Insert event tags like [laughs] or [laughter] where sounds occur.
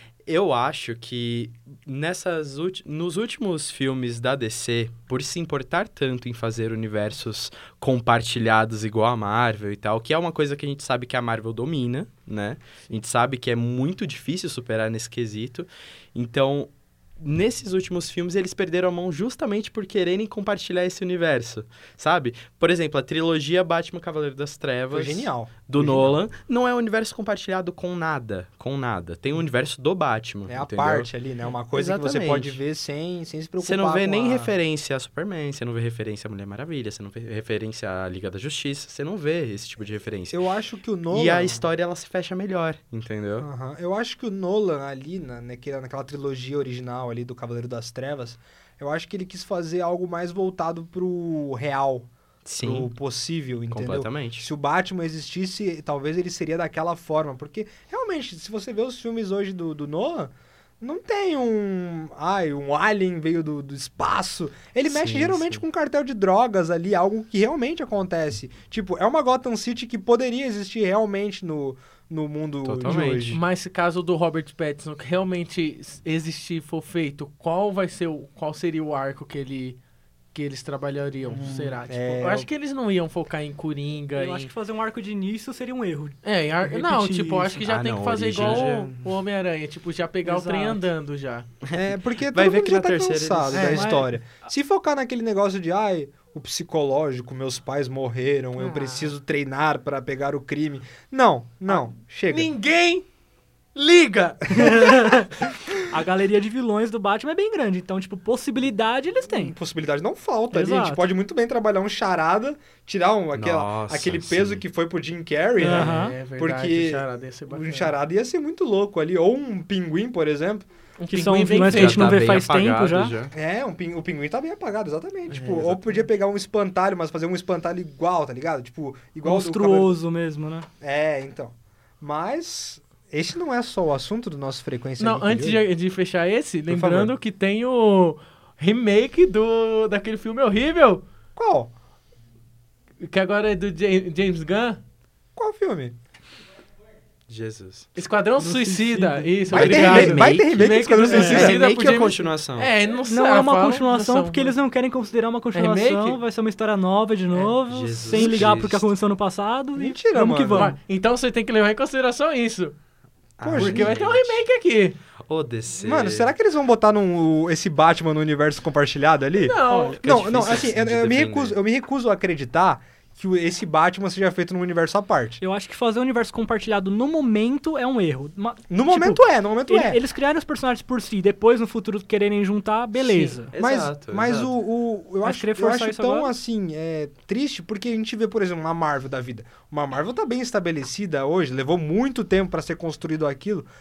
eu acho que nessas ulti- nos últimos filmes da DC, por se importar tanto em fazer universos compartilhados igual a Marvel e tal, que é uma coisa que a gente sabe que a Marvel domina, né? A gente sabe que é muito difícil superar nesse quesito. Então, nesses últimos filmes eles perderam a mão justamente por quererem compartilhar esse universo, sabe? Por exemplo, a trilogia Batman Cavaleiro das Foi Trevas genial. do Foi genial. Nolan não é um universo compartilhado com nada, com nada. Tem o universo do Batman, É a entendeu? parte ali, né? Uma coisa que você Exatamente. pode ver sem, sem se preocupar. Você não vê com nem a- referência a Superman, você não vê referência a Mulher Maravilha, você não vê referência à Liga da Justiça, você não vê esse tipo de referência. Eu acho que o Nolan. E a história ela se fecha melhor, entendeu? Aham. Eu acho que o Nolan ali, na, naquela, naquela trilogia original ali do Cavaleiro das Trevas, eu acho que ele quis fazer algo mais voltado pro real, pro Sim, possível, entendeu? completamente. Se o Batman existisse, talvez ele seria daquela forma. Porque, realmente, se você vê os filmes hoje do, do Nolan, não tem um. Ai, um alien veio do, do espaço. Ele mexe Sim, geralmente sim. com um cartel de drogas ali, algo que realmente acontece. Tipo, é uma Gotham City que poderia existir realmente no, no mundo de Totalmente. hoje. Mas se caso do Robert Pattinson que realmente s- existir e for feito, qual vai ser o qual seria o arco que ele que eles trabalhariam? será? Tipo, é, eu acho eu- que eles não iam focar em Coringa. Eu em- acho que fazer um arco de início seria um erro. É, em ar... Repetir não, tipo, eu acho isso. que já Ah, tem não, que fazer origem igual já- o Homem-Aranha, tipo, já pegar o trem Exato. andando já. [laughs] É, porque Vai todo ver mundo que já na tá terceira eles- cansado É, da mas- história. Se focar naquele negócio de, ai, o psicológico, meus pais morreram, eu Ah. preciso treinar pra pegar o crime. Não, não, Ah, chega. Ninguém liga. A galeria de vilões do Batman é bem grande, então, tipo, possibilidade eles têm. Possibilidade não falta ali. A gente Exato. pode muito bem trabalhar um charada, tirar um, aquela, Nossa, aquele peso sim. que foi pro Jim Carrey, né? Aham. É verdade, Porque o charada ia ser bacana. Um charada ia ser muito louco ali. Ou um pinguim, por exemplo. Um Que pinguim são bem vilões que a feito. gente não vê tá bem faz tempo apagado já. É, um pin- o pinguim tá bem apagado, exatamente. tipo, ou É, exatamente. podia pegar um espantalho, mas fazer um espantalho igual, tá ligado? Tipo, igual ao do Cavaleiro- Monstruoso mesmo, né? É, então. Mas esse não é só o assunto do nosso Frequência Não, Geek antes hoje. de, de fechar esse, Por lembrando favor. que tem o remake do daquele filme horrível, Qual? que agora é do Ja- James Gunn, Qual filme? Jesus. Esquadrão Do Suicida. Suicida. Isso, Vai ter obrigado. remake- vai ter remake do Esquadrão do- Suicida? É, Precisa remake podia- ou continuação? É, não sei. Não ah, é uma fala- continuação, são- porque eles não querem considerar uma continuação, remake? vai ser uma história nova de novo, É, Jesus sem ligar pro que Cristo. aconteceu no passado. Mentira, e vamos que mano. vamos. Mas- Então você tem que levar em consideração isso. Ah, Poxa, Porque vai ter um remake aqui. Ô, DC. Mano, será que eles vão botar num, o- esse Batman no universo compartilhado ali? Não, Olha, Fica Não, não, é difícil assim, de eu, eu me defender. recuso, eu me recuso a acreditar que o- esse Batman seja feito num universo à parte. Eu acho que fazer o universo compartilhado no momento é um erro. Ma- No tipo, momento é, no momento ele- é. Eles criaram os personagens por si, depois no futuro quererem juntar, beleza. Mas, Exato, mas exato. O, o- eu Mas acho, querer eu forçar acho isso tão agora? assim, é, triste, porque a gente vê, por exemplo, uma Marvel da vida. Uma Marvel tá bem estabelecida hoje, levou muito tempo pra ser construído aquilo.